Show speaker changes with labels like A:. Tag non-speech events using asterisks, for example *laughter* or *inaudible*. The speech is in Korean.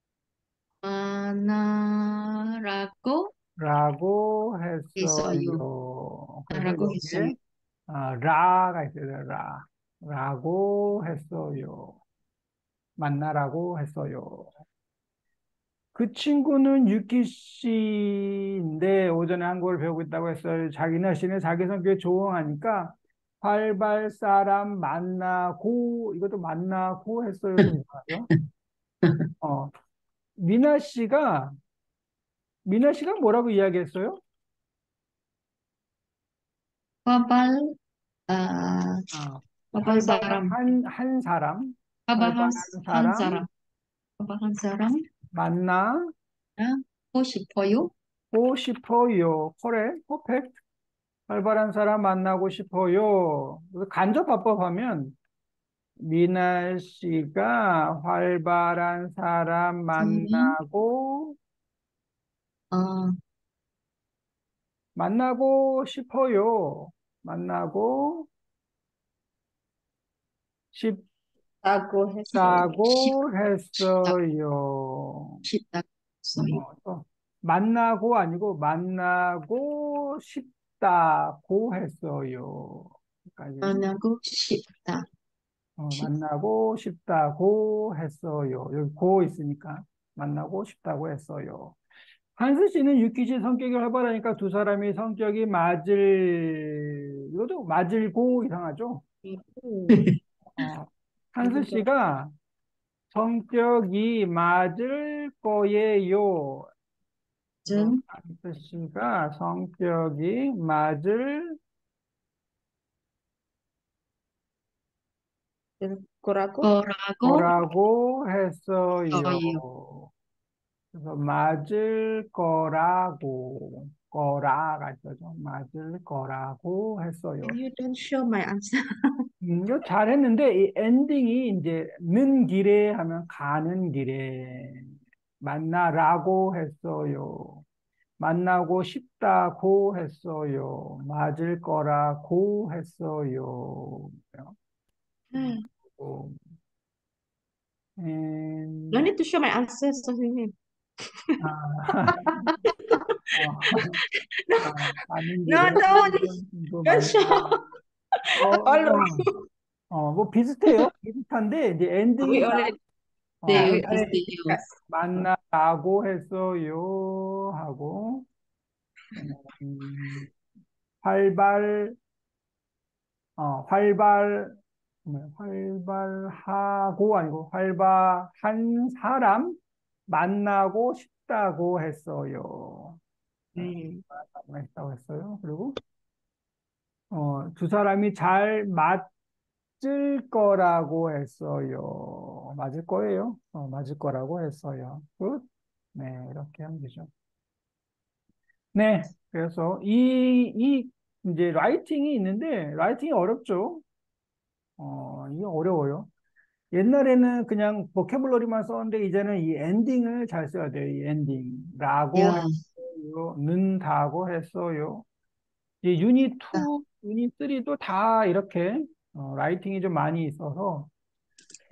A: 만나라고
B: 라고 했어요.
A: 했어요. 라고 했어요.
B: 아, 라가 있어요. 라. 라고 했어요. 만나라고 했어요. 그 친구는 유키 씨인데 오전에 한국어를 배우고 있다고 했어요. 자기네 씨는 자기 성격이 조용하니까 활발 사람 만나고 이것도 만나고 했어요. *laughs* 어, 미나 씨가 미나 씨가 뭐라고 이야기했어요?
A: 활발, 아,
B: 아,
A: 활발
B: 활발한
A: 사람,
B: 한, 한 사람,
A: 활발한
B: 활발한
A: 한
B: 사람
A: 사람, 활발한 사람
B: 만나고
A: 하고 싶어요.
B: 싶어요. 그래, 퍼펙트. 활발한 사람 만나고 싶어요. 그래서 간접합법하면 미나 씨가 활발한 사람 만나고
A: 어,
B: 만나고 싶어요. 만나고
A: 싶다고 했어요.
B: 했어요.
A: 싶다고 했어요.
B: 어, 또 만나고 아니고 만나고 싶다고 했어요. 여기까지.
A: 만나고 싶다.
B: 어, 만나고 싶다고 했어요. 여기 고 있으니까 만나고 싶다고 했어요. 한스 씨는 유키 씨 성격이 활발하니까 두 사람이 성격이 맞을 이것도 맞을고 이상하죠? 어, 한스 씨가 성격이 맞을 거예요.
A: 전
B: 한스 씨가 성격이 맞을
C: 거라고?
A: 거라고
B: 거라고 했어요.
A: 거요.
B: 그래서 맞을 거라고 거라가 있어죠. 맞을 거라고 했어요.
C: You don't show my answer. *laughs*
B: 음, 이거 잘했는데 이 엔딩이 이제 는 길에 하면 가는 길에 만나라고 했어요. 만나고 싶다고 했어요. 맞을 거라고 했어요. 어, 음,
C: No need to show my answer, you
B: 아, *laughs*
C: No,
B: 길에
C: don't.
B: 이거
C: Don't show.
B: 어,
C: All
B: 뭐 비슷해요. 비슷한데 이제
C: We
B: 엔딩이
C: already.
B: 어,
A: 네,
C: we
B: 만나-
A: 비슷해요.
B: 만나라고 했어요 하고 음, 활발 어, 활발 뭐야, 활발하고 아니고 활발한 사람 만나고 싶다고 했어요.
C: Hmm.
B: 했다고 했어요. 그리고 어, 두 사람이 잘 맞을 거라고 했어요. 맞을 거예요. 어, 맞을 거라고 했어요. 굿. 네, 이렇게 하면 되죠. 네, 그래서 이, 이 이제 라이팅이 있는데 라이팅이 어렵죠. 어, 이게 어려워요. 옛날에는 그냥 보캐블러리만 썼는데 이제는 이 엔딩을 잘 써야 돼요. 이 엔딩. 라고
A: 야,
B: 했어요. 는다고 했어요. 이 유닛 2, 유닛 3도 다 이렇게 어, 라이팅이 좀 많이 있어서